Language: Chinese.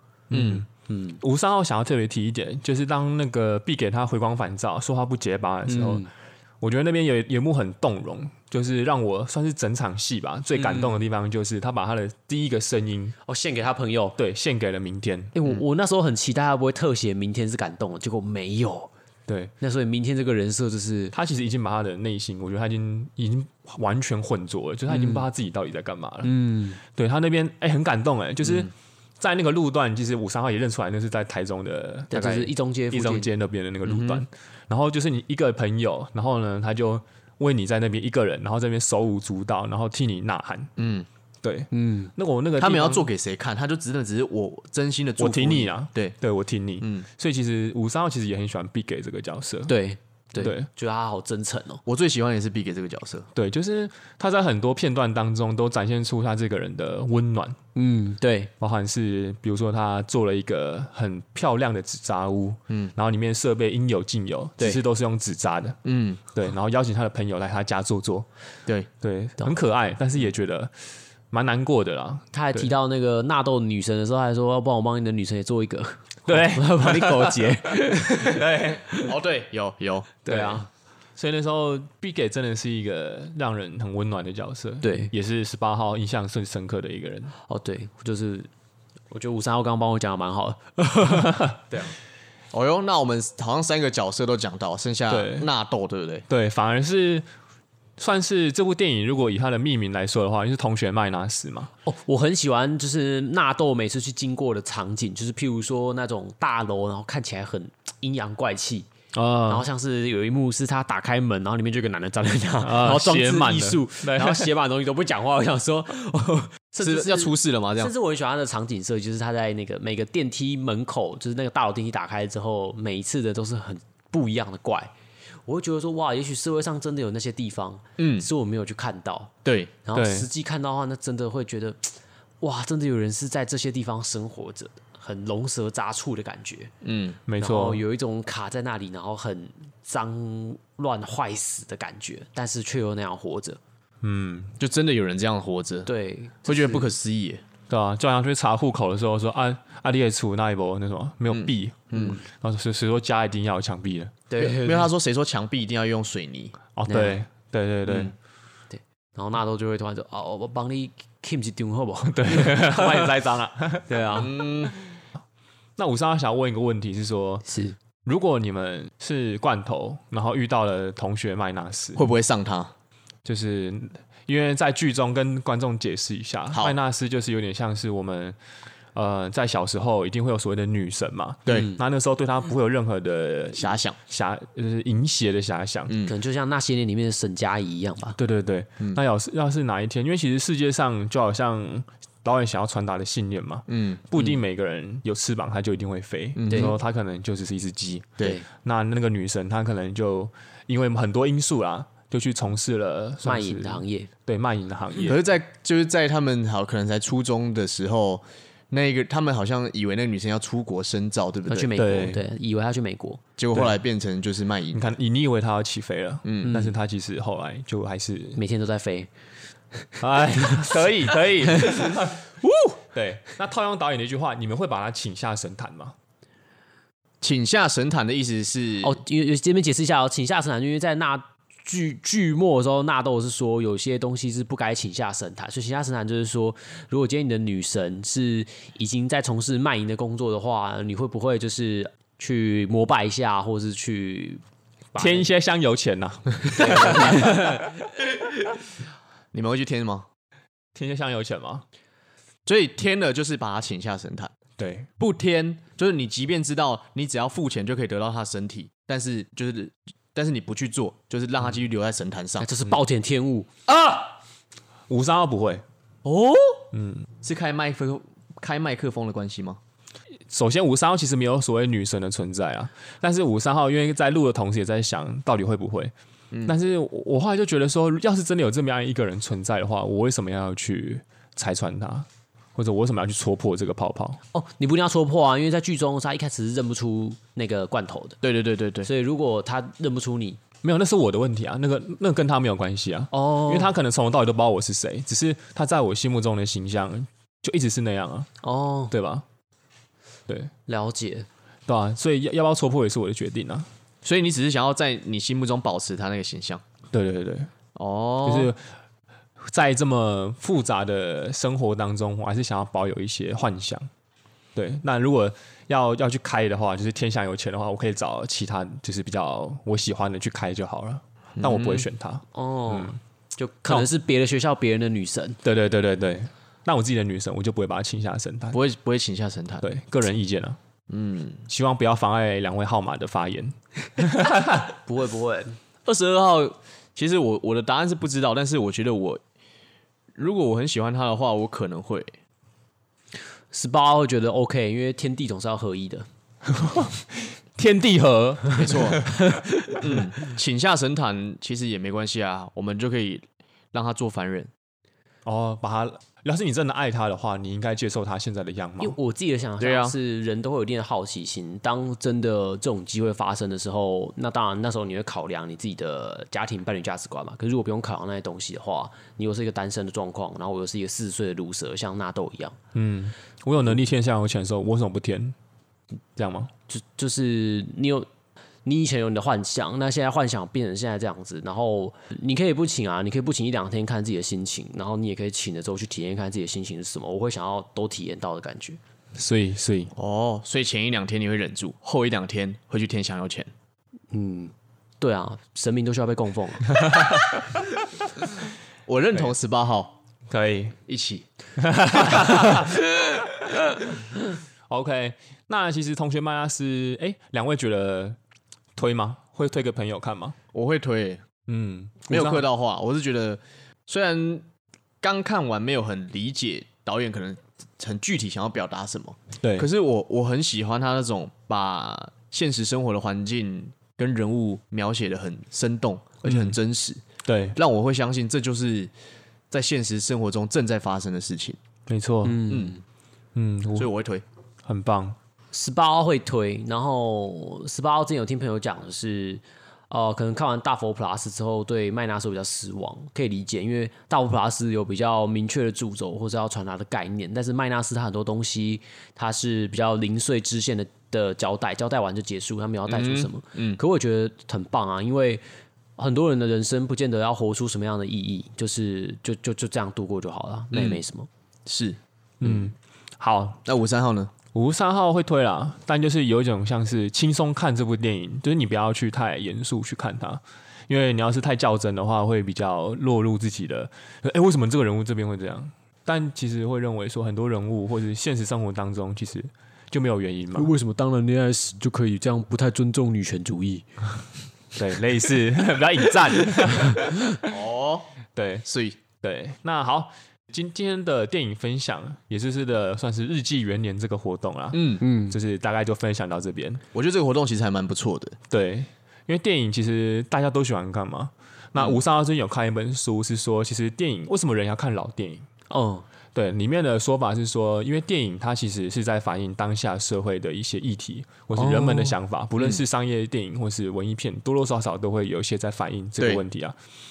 嗯，嗯，吴三号想要特别提一点，就是当那个 B 给他回光返照，说话不结巴的时候，嗯我觉得那边有有一幕很动容，就是让我算是整场戏嗯吧最感动的地方，就是他把他的第一个声音哦，献给他朋友。对献给了明天，哎、我我那时候很期待他会不会特写明天是感动的，结果没有。对那所以明天这个人设就是他其实已经把他的内心，我觉得他已经已经完全混浊了，就是他已经不知道他自己到底在干嘛了。嗯，对他那边哎、很感动哎、就是在那个路段，其实五三号也认出来那是在台中的，对，大就概是一中街附一中近。嗯街那边的那个路段。然后就是你一个朋友，然后呢，他就为你在那边一个人，然后这边手舞足蹈，然后替你呐喊。嗯，对，嗯，那我那个他们地要方做，给谁看？他就只能只是我真心的祝福我挺你啊，对，对我挺你。嗯，所以其实五三号其实也很喜欢 B 给这个角色。对对，对觉得他好真诚哦。我最喜欢也是 B 给这个角色。对，就是他在很多片段当中都展现出他这个人的温暖，嗯，对，包含是比如说他做了一个很漂亮的纸扎屋，嗯，然后里面设备应有尽有，对只是都是用纸扎的，嗯，对，然后邀请他的朋友来他家坐坐，对，对，很可爱，但是也觉得蛮难过的啦。他还对提到那个纳豆女神的时候，还说要哦不然我帮你的女神也做一个， 对我要帮你狗结。 哦，对，有有， 对啊，所以那时候 B 给真的是一个让人很温暖的角色，对也是十八号印象最深刻的一个人。 哦，对，就是我觉得五三号刚刚帮我讲的蛮好的。哦哟，那我们好像三个角色都讲到，剩下对纳豆，对不对？对，反而是算是这部电影，如果以它的命名来说的话，就是同学麦纳斯嘛，哦，我很喜欢就是纳豆每次去经过的场景，就是譬如说那种大楼，然后看起来很阴阳怪气，然啊、后像是有一幕是他打开门，然后里面就有一个男的站在那，啊然后装写置满了艺术，对然后写满东西都不讲话。我想说，哦、甚至是要出事了吗？这样甚，至我很喜欢他的场景设计，就是他在那个每个电梯门口，就是那个大楼电梯打开之后，每一次的都是很不一样的怪。我会觉得说，哇，也许社会上真的有那些地方，嗯只，是我没有去看到。对，然后对实际看到的话，那真的会觉得，哇，真的有人是在这些地方生活着，很龙蛇杂处的感觉。嗯，没然后错，有一种卡在那里，然后很脏乱坏死的感觉，但是却又那样活着。嗯，就真的有人这样活着，对，会觉得不可思议耶。对啊，就好像去查户口的时候说啊，阿丽也出那一波那什么没有币，嗯，然后谁谁说家一定要有墙壁的，对，没有他说谁说墙壁一定要用水泥，哦，那对，对对对，嗯然后纳豆就会突然说：“哦，我帮你 Kim 去丢好不好 帮你栽赃了。？”对啊，那五三二想问一个问题是说，是如果你们是罐头，然后遇到了同学麦纳斯，会不会上他？就是因为在剧中跟观众解释一下，好麦纳斯就是有点像是我们呃在小时候一定会有所谓的女神嘛，对嗯那那时候对她不会有任何的遐想，遐就是淫邪的遐嗯想，可能就像那些年里面的沈佳宜一样吧。对对对，那要是要是哪一天，因为其实世界上就好像导演想要传达的信念嘛，嗯，不一定每个人有翅膀他就一定会飞，嗯、对说他可能就只是一只鸡。对，那那个女神她可能就因为很多因素啦，就去从事了卖算是淫的行业，对卖淫的行业可。是在，就是在他们好可能才初中的时候，那个他们好像以为那个女生要出国深造，对不要去对？美国，对对，以为他去美国，结果后来变成就是卖淫你，看，你你以为她要起飞了，嗯，但是她其实后来就还是，每天都在飞。哎，可以可以， 呜，对。那套用导演的一句话，你们会把她请下神坛吗？请下神坛的意思是哦，有有这边解释一下哦，请下神坛，因为在那剧剧末的时候，纳豆是说有些东西是不该请下神坛，所以请下神坛就是说，如果今天你的女神是已经在从事卖淫的工作的话，你会不会就是去膜拜一下，或是去把添一些香油钱呐、你们会去添吗？添一些香油钱吗？所以添了就是把他请下神坛，对，不添就是你即便知道你只要付钱就可以得到他身体，但是就是但是你不去做，就是让他继续留在神坛上那，这是暴殄天物、五三二不会。哦，嗯，是开麦克风开麦克风的关系吗？首先，五三号其实没有所谓女神的存在啊，但是五三号因为在录的同时也在想，到底会不会？但是我我后来就觉得说，要是真的有这么样一个人存在的话，我为什么要去拆穿他，或者我为什么要去戳破这个泡泡？哦，你不一定要戳破啊，因为在剧中他一开始是认不出那个罐头的，对对对对对，所以如果他认不出你，没有，那是我的问题啊，那个那跟他没有关系啊，哦因为他可能从头到尾都不知道我是谁，只是他在我心目中的形象就一直是那样啊，哦，对吧？对了解，对啊，所以要要不要戳破也是我的决定啊。所以你只是想要在你心目中保持他那个形象对对对对，哦，就是在这么复杂的生活当中，我还是想要保有一些幻想。对，那如果要要去开的话，就是天下有钱的话，我可以找其他就是比较我喜欢的去开就好了。但我不会选他。哦，就可能是别的学校别人的女神，对对对对对，那我自己的女神，我就不会把她请下神坛。不会不会请下神坛。对，个人意见啊。嗯， 希望不要妨碍两位号码的发言。不会不会，二十二号，其实我我的答案是不知道，但是我觉得我如果我很喜欢他的话，我可能会。十八会觉得 OK，因为天地总是要合一的。天地合，没错， 嗯，请下神坛其实也没关系啊，我们就可以让他做凡人。哦，把她。要是你真的爱她的话，你应该接受她现在的样貌因为。我自己的想对啊象是，人都会有一定的好奇心。当真的这种机会发生的时候，那当然那时候你会考量你自己的家庭伴侣价值观嘛。可是如果不用考量那些东西的话，你又是一个单身的状况，然后我又是一个四十岁的卤蛇，像纳豆一样，我有能力天下有钱的时候，我为什么不填？这样吗？就就是你有你以前有你的幻想，那现在幻想变成现在这样子，然后你可以不请啊，你可以不请一两天看自己的心情，然后你也可以请了之后去体验看自己的心情是什么。我会想要都体验到的感觉。所以，所以哦，所以前一两天你会忍住，后一两天会去天享有钱。对啊，神明都需要被供奉啊、 我认同十八号可以。一起。 OK，那其实同学麦拉斯，哎、两位觉得推吗？会推给朋友看吗？我会推，嗯，没有我知道客套话。我是觉得，虽然刚看完没有很理解导演可能很具体想要表达什么，对，可是我我很喜欢他那种把现实生活的环境跟人物描写的很生动，而且很真实，对，让我会相信这就是在现实生活中正在发生的事情。没错，嗯嗯，我所以我会推。很棒，十八号会推，然后十八号之前有听朋友讲的是，呃，可能看完大佛普拉斯之后对麦纳斯比较失望，可以理解，因为大佛普拉斯有比较明确的主轴或者要传达的概念，但是麦纳斯他很多东西它是比较零碎支线的的交代，交代完就结束，他没有要带出什么。嗯，可我觉得很棒啊，因为很多人的人生不见得要活出什么样的意义，就是就就就这样度过就好了，那也没什么。是，好，那五三号呢？五十三号会推啦，但就是有一种像是轻松看这部电影，就是你不要去太严肃去看它，因为你要是太较真的话，会比较落入自己的，哎、为什么这个人物这边会这样？但其实会认为说，很多人物或者是现实生活当中，其实就没有原 因嘛，为什么当了恋爱时就可以这样不太尊重女权主义？对，类似 比较引战，哦，对所以对。那好，今今天的电影分享也就是的，算是日记元年这个活动啦，嗯嗯，就是大概就分享到这边。我觉得这个活动其实还蛮不错的。对，因为电影其实大家都喜欢看嘛。那吴三二最近有看一本书，是说其实电影为什么人要看老电影？嗯，对，里面的说法是说，因为电影它其实是在反映当下社会的一些议题，或是人们的想哦法，不论嗯是商业电影或是文艺片，多多少少都会有一些在反映这个对问题啊。